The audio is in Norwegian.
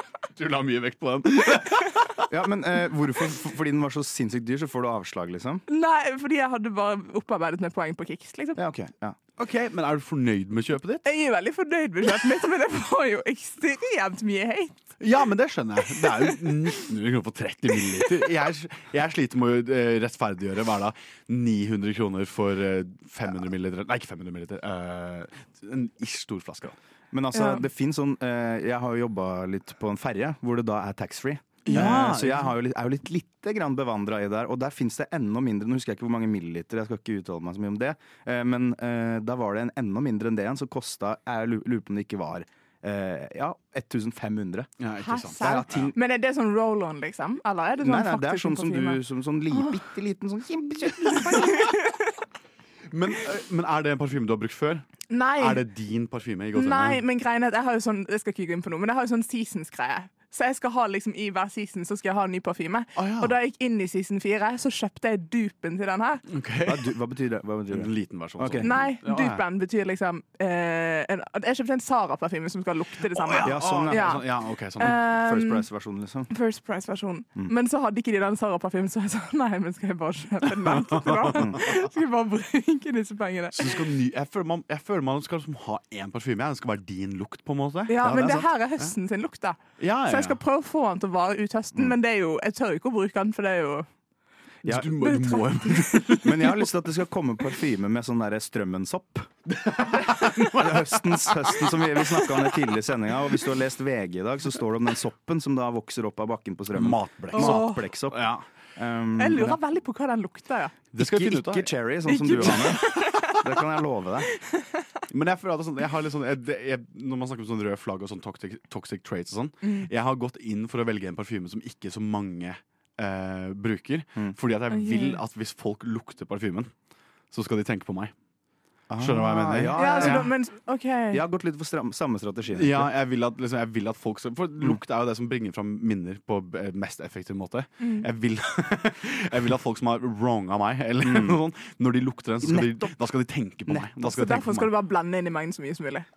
Du la mye vekt på den. Ja, men eh, hvorfor? F- Fordi den var så sinnssykt dyr, så får du avslag, liksom? Nei, fordi jeg hadde bare opparbeidet meg poeng på Kicks. Liksom. Ja, ok. Ja. Ok, Men er du fornøyd med kjøpet ditt? Jeg er veldig fornøyd med kjøpet mitt, men det får jo ekstremt mye hate. Ja, men det skjønner jeg. Det er jo 1900 kroner for 30 milliliter. Jeg, jeg sliter med å eh, rettferdiggjøre hva er da 900 kroner for eh, 500 milliliter. Nei, ikke 500 milliliter. eh, en ish stor flaske. da. Men altså, Ja. det finnes sånn eh, Jeg har jo jobba litt på en ferje, hvor det da er taxfree. Ja, Eh, så jeg har jo litt, er jo litt lite grann bevandra i det der, og der fins det enda mindre. Nå husker jeg ikke hvor mange milliliter, jeg skal ikke uttale meg så mye om det, eh, men eh, da var det en enda mindre enn det igjen, som kosta Jeg lu- lurer på om det ikke var eh, ja, 1500. Ja, Hæ, Det er sant? ting Men er det sånn roll-on, liksom? Eller er det sånn Nei, nei, det er faktisk sånn som du parfyme? som, Sånn li, bitte liten sånn Men, eh, men er det en parfyme du har brukt før? Nei. Er det din parfyme? i gåseøynene? Nei, men greien er at jeg har jo sånn Jeg skal ikke gå inn på noe, men jeg har jo sånn seasons-greie. Så jeg skal ha liksom i hver season så skal jeg ha en ny parfyme. Og da jeg gikk inn i season fire, så kjøpte jeg dupen til den her. hva, du, hva betyr det? Hva betyr det? En liten versjon. sånn. Ok. Nei, Ja, ja. dupen betyr liksom eh, en, Jeg kjøpte en Sara-parfyme som skal lukte det samme. Ja, sånn, ja. Ja. Sånn, ja ok, sånn. Um, First Price-versjonen, liksom. First Price-versjonen. Mm. Men så hadde ikke de den Sara-parfymen, så jeg sa nei, men skal jeg bare kjøpe den vente til da? Skal jeg bare bruke disse pengene? Så du skal ny, jeg, føler man, jeg føler man skal liksom ha én parfyme. ja. Den skal være din lukt, på en måte. Ja, men det det sant. her er høsten sin lukt, da. Ja, ja, Så jeg skal prøve å få den til å vare ut høsten, men det er jo, jeg tør jo ikke å bruke den, for det er jo Ja. Du må, du må Men jeg har lyst til at det skal komme parfyme med sånn derre strømmensopp. Høstens, høsten som vi, vi snakka om det tidligere i sendinga. Og hvis du har lest VG i dag, så står det om den soppen som da vokser opp av bakken på strømmen. Matblekk. Åh. Matblekksopp. Um, Jeg lurer ja. veldig på hva den lukter, ja. skal jeg ikke, finne ut av. ikke cherry, sånn som Ikke du har med. Det kan jeg love deg. Men jeg føler at det er sånn, jeg har litt sånn jeg, det- jeg, Når man snakker om sånn rød flagg og sånn toxic, toxic traits og sånn Mm. Jeg har gått inn for å velge en parfyme som ikke så mange eh, bruker. Fordi at jeg Ok. vil at hvis folk lukter parfymen, så skal de tenke på meg. Skjønner du hva jeg Ah, mener? ja, ja så da, men, OK. Jeg har gått litt for stram, samme strategi. Ja, jeg vil at, liksom, jeg vil at folk skal, For lukt er jo det som bringer fram minner på eh, mest effektiv måte. Mm. Jeg, vil, jeg vil at folk som har wronga meg, eller noe sånt, når de lukter den, så skal de, da skal de tenke på meg. Da Så skal de tenke derfor på meg. skal du bare blande inn i mengden så mye som mulig.